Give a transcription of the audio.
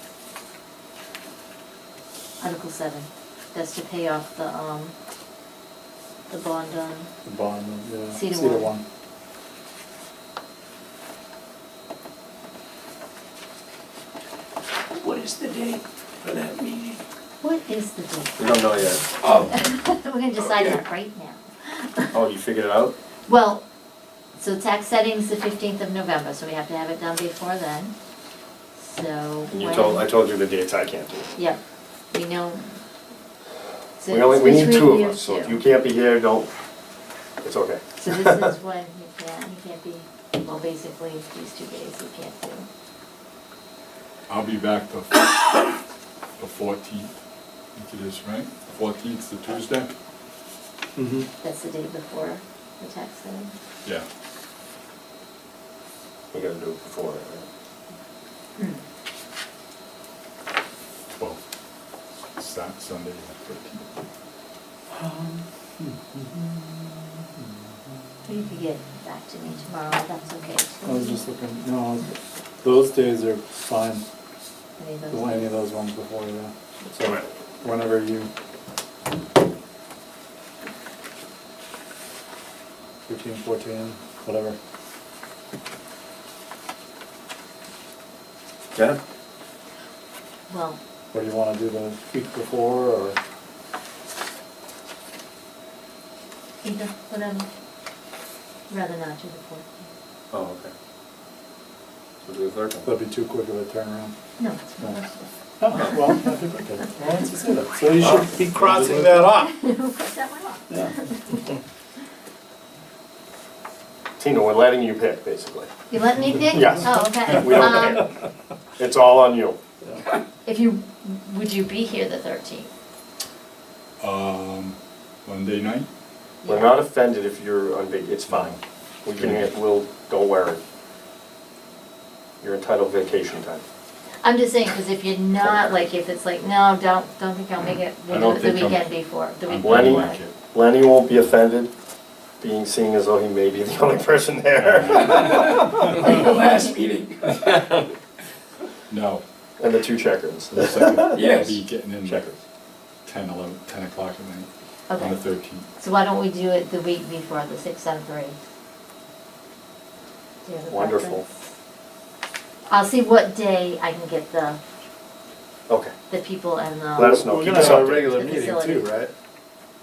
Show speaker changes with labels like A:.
A: Article seven, that's to pay off the, um, the bond on,
B: The bond, yeah.
A: Cedar one.
C: What is the date for that meeting?
A: what is the date?
D: We don't know yet.
C: Oh,
A: We're gonna decide that right now.
D: Oh, you figured it out?
A: Well, so tax setting's the fifteenth of November, so we have to have it done before then, so.
D: And you
A: when-
D: told, I told you the dates I can't do.
A: Yep, we know. So
D: We only,
A: it's
D: we need
A: between
D: two of
A: you
D: us, so if
A: two.
D: you can't be here, don't, it's okay.
A: So this is when he can't, he can't be, well, basically, these two days he can't do.
E: I'll be back the, the fourteenth, I think it is, right? Fourteenth, the Tuesday?
B: Mm-hmm.
A: That's the day before the tax setting.
E: Yeah.
D: We gotta do it before, right?
B: Hmm.
E: Well, Sat, Sunday, the thirteenth.
A: Um, You could get back to me tomorrow, that's okay.
B: I was just looking, no, I was- those days are fine,
A: Any of those
B: Well, any of
A: days.
B: those ones before, yeah. So
D: Alright.
B: whenever you. Thirteen, fourteen, whatever.
D: Yeah?
A: Well,
B: What do you wanna do the week before or
A: either, but I'm rather not do the fourth.
D: Oh, okay. So do the third one.
B: that'd be too quick of a turnaround?
A: No, it's
B: No.
A: not. What's
B: Oh, well, I think I could. Well, let's just say that. So you
D: Ah.
B: should be
C: crossing that off.
A: that one off?
B: Yeah.
D: Tina, we're letting you pick, basically.
A: You let me pick?
D: Yes.
A: Oh, okay.
D: We don't
A: Um,
D: care. It's all on you.
A: If you, would you be here the thirteenth?
E: Um, Monday night?
D: We're not offended if you're on vac, it's fine. We can, we'll, don't worry. You're entitled vacation time.
A: I'm just saying, because if you're not, like, if it's like, no, don't, don't think I'll make it,
E: I
A: we'll
E: don't
A: do it the
E: think I'm-
A: weekend before, the
E: I'm
A: weekend.
D: gonna
A: before.
E: make it.
D: Lenny won't be offended, being seeing as though he may be the only person there.
C: the last meeting.
E: No,
D: And the two checkers.
E: the second, I'll
C: Yes.
E: be getting in like
D: Checkers.
E: ten, eleven, ten o'clock at night, on the
A: Okay,
E: thirteenth.
A: so why don't we do it the week before, the sixth, seventh, or eighth? Do you have a
D: Wonderful.
A: preference? I'll see what day I can get the,
D: Okay,
A: the people and
D: Let us
A: the,
D: know.
B: We're
D: keep
B: gonna have
D: updated.
B: a regular
A: The
B: meeting
A: facility.
B: too, right?